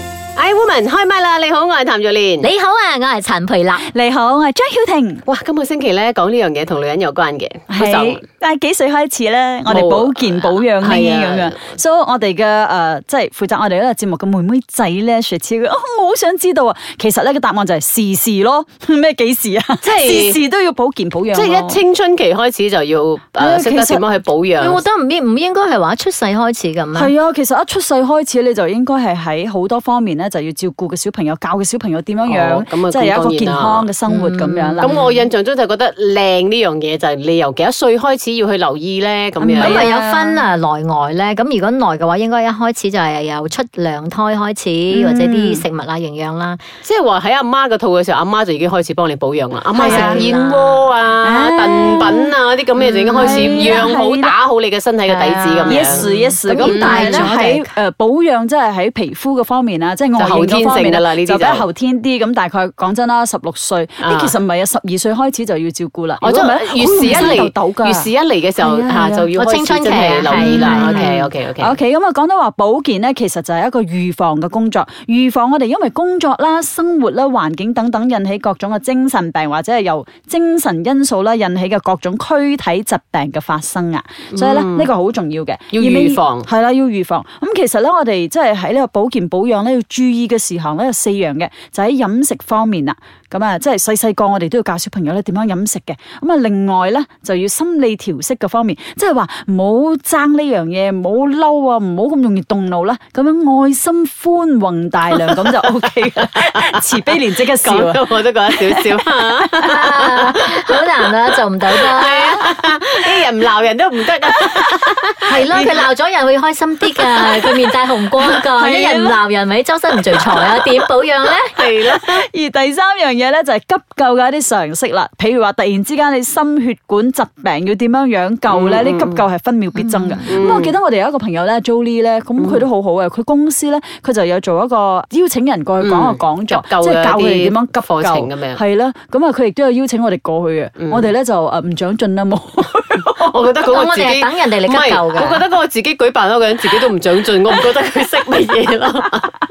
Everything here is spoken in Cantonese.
I woman 開唛啦！你好，我係譚玉蓮。你好啊，我係陳培立。你好，我係張曉婷。哇，今個星期咧講呢樣嘢同女人有關嘅，好爽但係幾歲開始咧？我哋冇啊保健保養呢係啲啊咁樣，所以我哋嘅誒，即係負責我哋呢個節目嘅妹妹仔咧，雪超，哦我好想知道啊！其實呢個答案就係時時咯， 咩幾時啊？即係 時時都要保健保養咯。即係一青春期開始就要啊誒識得 Ờ, 其實點樣去保我養覺。得唔應唔應該係話出世開始咁咩？係啊，其實一出世開始你就應該係喺好多方面咧，就要照顧嘅小朋友，教嘅小朋友點樣哦咁啊樣，即係有一當然個啦健康嘅生活咁樣啦。嗯咁我印象中就覺得靚呢樣嘢就係你由幾多歲開始要去留意咧咁唔咁係樣。咪啊有分啊內外咧？咁如果內嘅話，應該一開始就係由出娘胎開始，嗯或者啲食物啊、營養啦。 即係話喺阿媽嘅肚嘅時候，阿媽就已經開始幫你保養啦。阿媽係啊食燕窩啊、啊燉品啊啲咁嘅就已經開始係啊養好、係啊打好你嘅身體嘅底子咁樣。 yes yes 咁咁，但係大咗咧定喺誒保養，即係喺皮膚嘅方面啊，即係外就後形天嗰方性㗎面啦呢啲就比就較後天啲。咁大概講真啦，十六歲，啊呢其實唔係啊，十二歲開始就要照顧啦。我如真果唔哦係係越時一好容易生痘痘嚟，㗎越時一嚟嘅時候係啊係嚇啊就要我開青春始真期係啊留意啦。嗯係 OK 係 OK OK。 OK，咁啊，講到話保健咧，其實就係一個預防嘅工作，預防我哋因為工作啦、生活啦、環境等等引起各種嘅精神病，或者係由精神因素啦引起嘅各種軀體疾病嘅發生啊。所以咧，呢個好重要嘅，嗯要而你預防係啦，要預防。咁其實咧，我哋即係喺呢個保健保養咧，要注意嘅事項咧有四樣嘅，就喺飲食方面啦。咁啊，即係細細個我哋都要教小朋友咧點樣飲食嘅。咁啊，另外咧就要心理調適嘅方面，即係話唔好爭呢樣嘢，唔好嬲啊，唔好咁容易動怒啦。咁樣愛心寬宏大量咁就 O K 啦。慈悲憐惜嘅笑講啊！到我都覺得少 少，好難啊，做唔到啦。啊啲哎人唔鬧人都唔 得啊！係咯，佢鬧咗人會開心啲㗎，佢面帶紅光㗎。係啊一人唔鬧人咪周身唔聚財啊？點保養咧？係啦，而第三樣嘢咧就係急救嘅一啲常識啦，譬如話突然之間你心血管疾病要點樣樣救嗯咧？呢、急救係分秒必爭嘅。咁、我記得我哋有一個朋友咧，Jolie 咧，咁佢都好好嘅，佢公司咧佢就有做一個邀請人過去講個講座，嗯急救即係嘅教佢哋點樣急啲課程救咁樣嗯係啦，咁啊佢亦都有邀請我哋過去嘅，我哋咧就誒唔長進 啦冇。我覺得嗰個自己我哋係等人哋嚟急救㗎唔係我覺得嗰個自己舉辦嗰個人自己都唔長進，我唔覺得 佢識乜嘢咯。